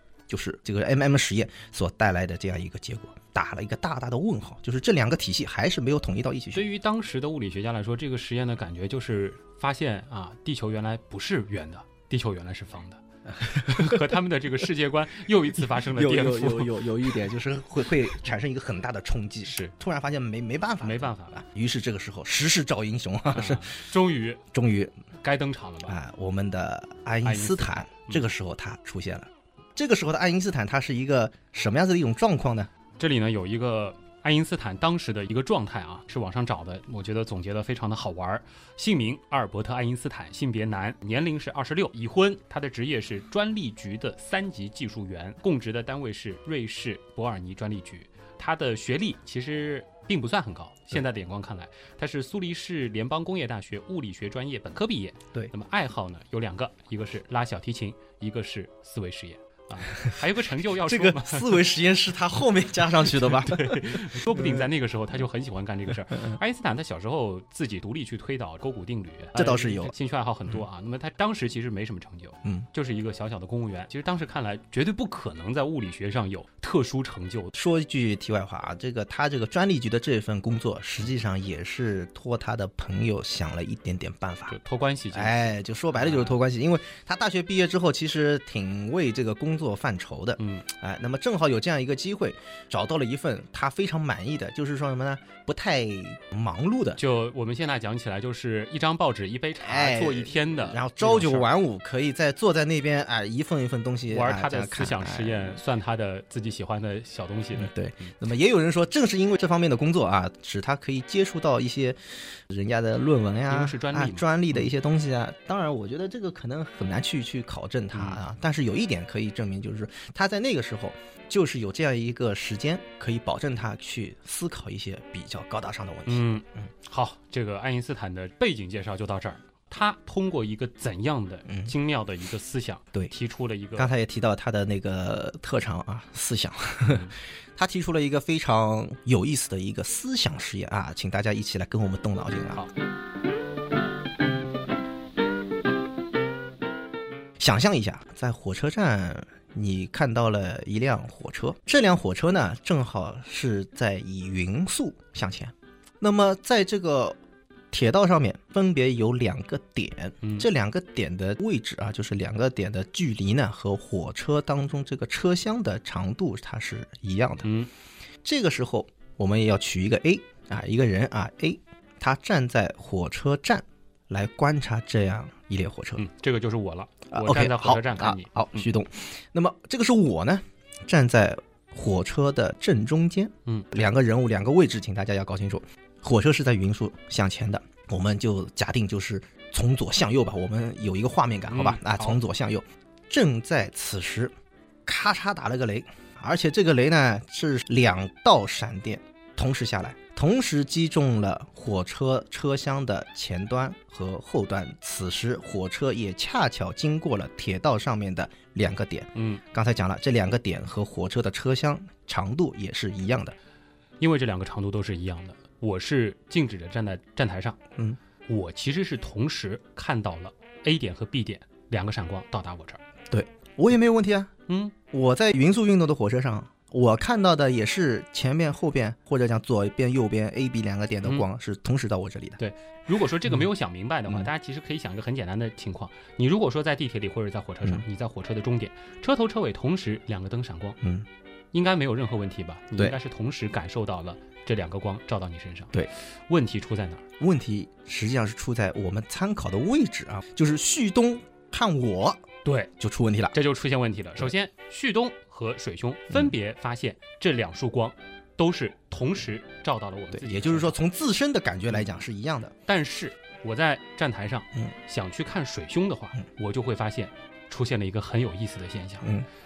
就是这个 MM 实验所带来的这样一个结果，打了一个大大的问号，就是这两个体系还是没有统一到一起去对。于当时的物理学家来说，这个实验的感觉就是发现啊，地球原来不是圆的，地球原来是方的。和他们的这个世界观又一次发 生了有颠有有覆。有有一点就是会会产生一个很大的冲击，是突然发现没没办法，没办法了了。于是这个时候，时势造英雄啊， 是啊终于终于该登场了吧？啊，我们的爱因爱因斯斯坦嗯这个时候他出现了。这个时候的爱因斯坦他是一个什么样子的一种状况呢？这里呢有一个爱因斯坦当时的一个状态啊，是网上找的，我觉得总结的非常的好玩儿。姓名阿尔伯特·爱因斯坦，性别男，年龄是二十六，已婚，他的职业是专利局的三级技术员，供职的单位是瑞士伯尔尼专利局。他的学历其实并不算很高，现在的眼光看来，他是苏黎世联邦工业大学物理学专业本科毕业。对那么爱好呢有两个，一个是拉小提琴，一个是思维实验。啊，还有个成就要说 这吗？个思维实验是他后面加上去 的吧？说不定在那个时候他就很喜欢干这个 事儿。嗯爱因斯坦他小时候自己独立去推导勾股定律，这倒是有呃兴趣爱好很多啊。那么他当时其实没什么成就，嗯，就是一个小小的公务员。其实当时看来，绝对不可能在物理学上有特殊成就。说一句题外话啊，这个他这个专利局的这份工作，实际上也是托他的朋友想了一点点办法就。托关系进来，哎，就说白了就是托关系，因为他大学毕业之后，其实挺为这个工作犯愁的。嗯，哎，那么正好有这样一个机会，找到了一份他非常满意的，就是说什么呢？不太忙碌的，就我们现在讲起来，就是一张报纸、一杯茶哎做一天的，然后朝九。晚五，可以在坐在那边，哎，一份一份东西玩哎他这的样思看想实。哎嗯验，算他的自己喜欢的小东西嗯的。对，那么也有人说，正是因为这方面的工作啊，使他可以接触到一些人家的论文呀、因为是专利嘛嗯啊、专利的一些东西啊。当然，我觉得这个可能很难去去考证它嗯啊，但是有一点可以证明，就是他在那个时候就是有这样一个时间，可以保证他去思考一些比较高大上的问题。嗯嗯，好，这个爱因斯坦的背景介绍就到这儿。他通过一个怎样的嗯精妙的一个思想，对提出了一个刚才也提到他的那个特长啊，思想 嗯，他提出了一个非常有意思的一个思想实验啊，请大家一起来跟我们动脑筋啊。好，想象一下，在火车站，你看到了一辆火车，这辆火车呢，正好是在以匀速向前。那么在这个铁道上面，分别有两个点，嗯这两个点的位置啊，就是两个点的距离呢，和火车当中这个车厢的长度它是一样的。嗯这个时候，我们也要取一个 A 啊，一个人啊 A，他站在火车站来观察这样一列火车。嗯，这个就是我了，啊我 OK，站在火车站看你好啊，好，嗯旭东。那么这个是我呢，站在火车的正中间，嗯，两个人物两个位置，请大家要搞清楚。火车是在匀速向前的，我们就假定就是从左向右吧，我们有一个画面感，好吧？嗯啊，好从左向右。正在此时，咔嚓打了个雷，而且这个雷呢是两道闪电同时下来，同时击中了火车车厢的前端和后端。此时，火车也恰巧经过了铁道上面的两个点。嗯，刚才讲了，这两个点和火车的车厢长度也是一样的。因为这两个长度都是一样的，我是静止的站在站台上，嗯，我其实是同时看到了 A 点和 B 点两个闪光到达我这儿，我也没有问题啊，嗯，我在匀速运动的火车上，我看到的也是前面、后边，或者讲左边、右边 A、B 两个点的光是同时到我这里的。如果说这个没有想明白的话，嗯大家其实可以想一个很简单的情况：你如果说在地铁里或者在火车上嗯，你在火车的终点，车头车尾同时两个灯闪光，嗯，应该没有任何问题吧？你对应该是同时感受到了这两个光照到你身上。对，问题出在哪儿？问题实际上是出在我们参考的位置啊，就是旭东和我对，就出问题了。这就出现问题了。首先，旭东和水兄分别发现这两束光都是同时照到了我们自己嗯对，的也就是说，从自身的感觉来讲是一样的。但是我在站台上，嗯想去看水兄的话，嗯我就会发现出现了一个很有意思的现象。嗯，